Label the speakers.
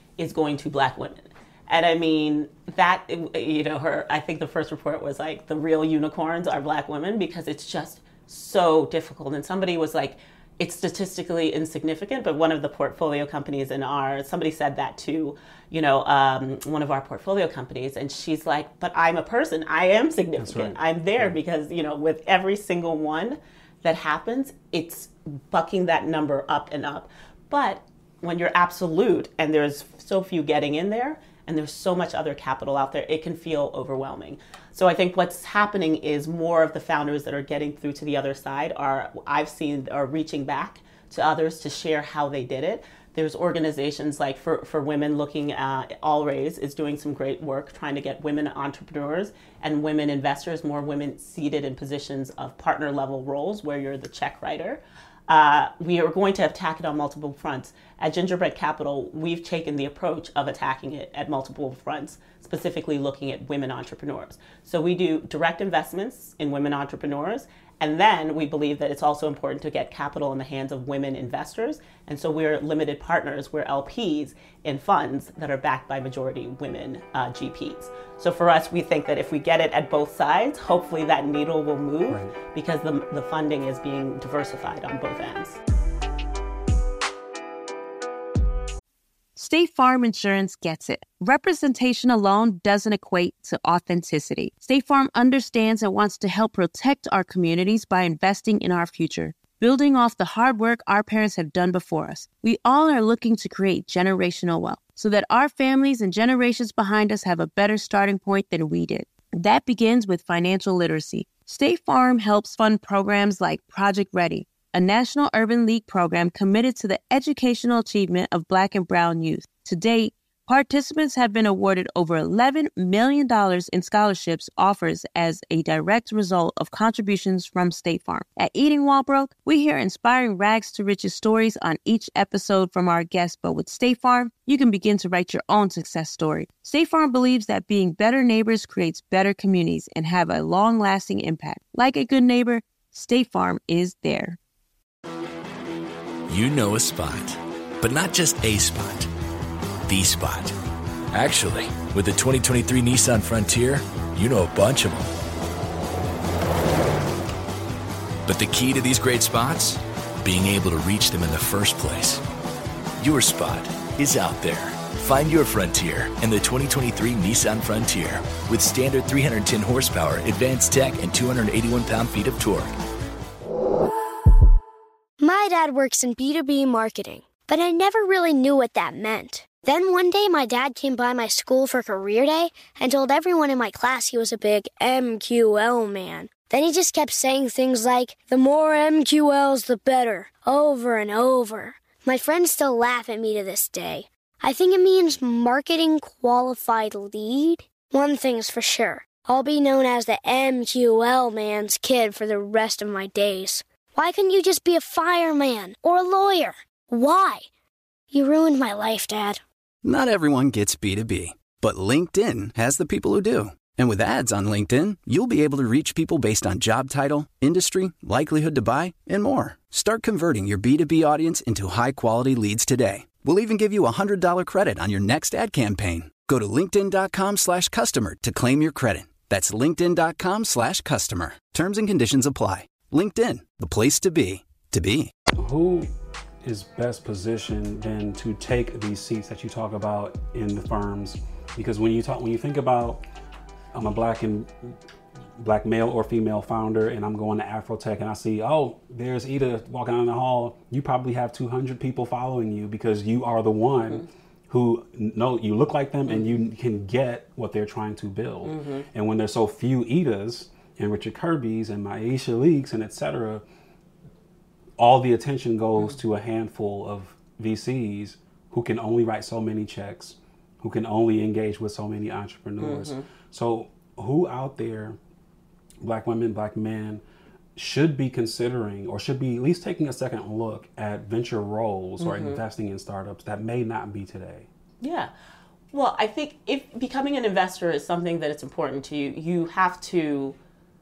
Speaker 1: is going to black women. And I mean, that, you know, her, I think the first report was like the real unicorns are black women because it's just so difficult. And somebody was like, it's statistically insignificant, but one of the portfolio companies in our somebody said that to, you know, um, one of our portfolio companies, and she's like, "But I'm a person. I am significant. Right. I'm there yeah. because you know, with every single one that happens, it's bucking that number up and up. But when you're absolute and there's so few getting in there, and there's so much other capital out there, it can feel overwhelming. So I think what's happening is more of the founders that are getting through to the other side are I've seen are reaching back to others to share how they did it. there's organizations like for, for women looking at All Raise is doing some great work trying to get women entrepreneurs and women investors, more women seated in positions of partner level roles where you're the check writer. Uh, we are going to attack it on multiple fronts. At Gingerbread Capital, we've taken the approach of attacking it at multiple fronts, specifically looking at women entrepreneurs. So we do direct investments in women entrepreneurs and then we believe that it's also important to get capital in the hands of women investors. And so we're limited partners, we're LPs in funds that are backed by majority women uh, GPs. So for us, we think that if we get it at both sides, hopefully that needle will move right. because the, the funding is being diversified on both ends.
Speaker 2: State Farm Insurance gets it. Representation alone doesn't equate to authenticity. State Farm understands and wants to help protect our communities by investing in our future. Building off the hard work our parents have done before us, we all are looking to create generational wealth so that our families and generations behind us have a better starting point than we did. That begins with financial literacy. State Farm helps fund programs like Project Ready a National Urban League program committed to the educational achievement of Black and Brown youth. To date, participants have been awarded over $11 million in scholarships offers as a direct result of contributions from State Farm. At Eating While Broke, we hear inspiring rags to riches stories on each episode from our guests, but with State Farm, you can begin to write your own success story. State Farm believes that being better neighbors creates better communities and have a long lasting impact. Like a good neighbor, State Farm is there
Speaker 3: you know a spot, but not just a spot, the spot. Actually, with the 2023 Nissan Frontier, you know a bunch of them. But the key to these great spots? Being able to reach them in the first place. Your spot is out there. Find your frontier in the 2023 Nissan Frontier with standard 310 horsepower, advanced tech, and 281 pound feet of torque.
Speaker 4: My dad works in B2B marketing, but I never really knew what that meant. Then one day, my dad came by my school for career day and told everyone in my class he was a big MQL man. Then he just kept saying things like, the more MQLs, the better, over and over. My friends still laugh at me to this day. I think it means marketing qualified lead. One thing's for sure I'll be known as the MQL man's kid for the rest of my days. Why couldn't you just be a fireman or a lawyer? Why? You ruined my life, Dad.
Speaker 5: Not everyone gets B2B, but LinkedIn has the people who do. And with ads on LinkedIn, you'll be able to reach people based on job title, industry, likelihood to buy, and more. Start converting your B2B audience into high quality leads today. We'll even give you a $100 credit on your next ad campaign. Go to linkedin.com slash customer to claim your credit. That's linkedin.com slash customer. Terms and conditions apply. LinkedIn, the place to be, to be.
Speaker 6: Who is best positioned then to take these seats that you talk about in the firms? Because when you talk, when you think about, I'm a black and black male or female founder, and I'm going to Afrotech, and I see, oh, there's Ida walking down the hall. You probably have 200 people following you because you are the one. Mm-hmm. Who know you look like them and you can get what they're trying to build. Mm-hmm. And when there's so few Idas, and Richard Kerby's and Myesha Leaks and etc., all the attention goes to a handful of VCs who can only write so many checks, who can only engage with so many entrepreneurs. Mm-hmm. So, who out there, black women, black men, should be considering or should be at least taking a second look at venture roles mm-hmm. or investing in startups that may not be today?
Speaker 1: Yeah. Well, I think if becoming an investor is something that it's important to you, you have to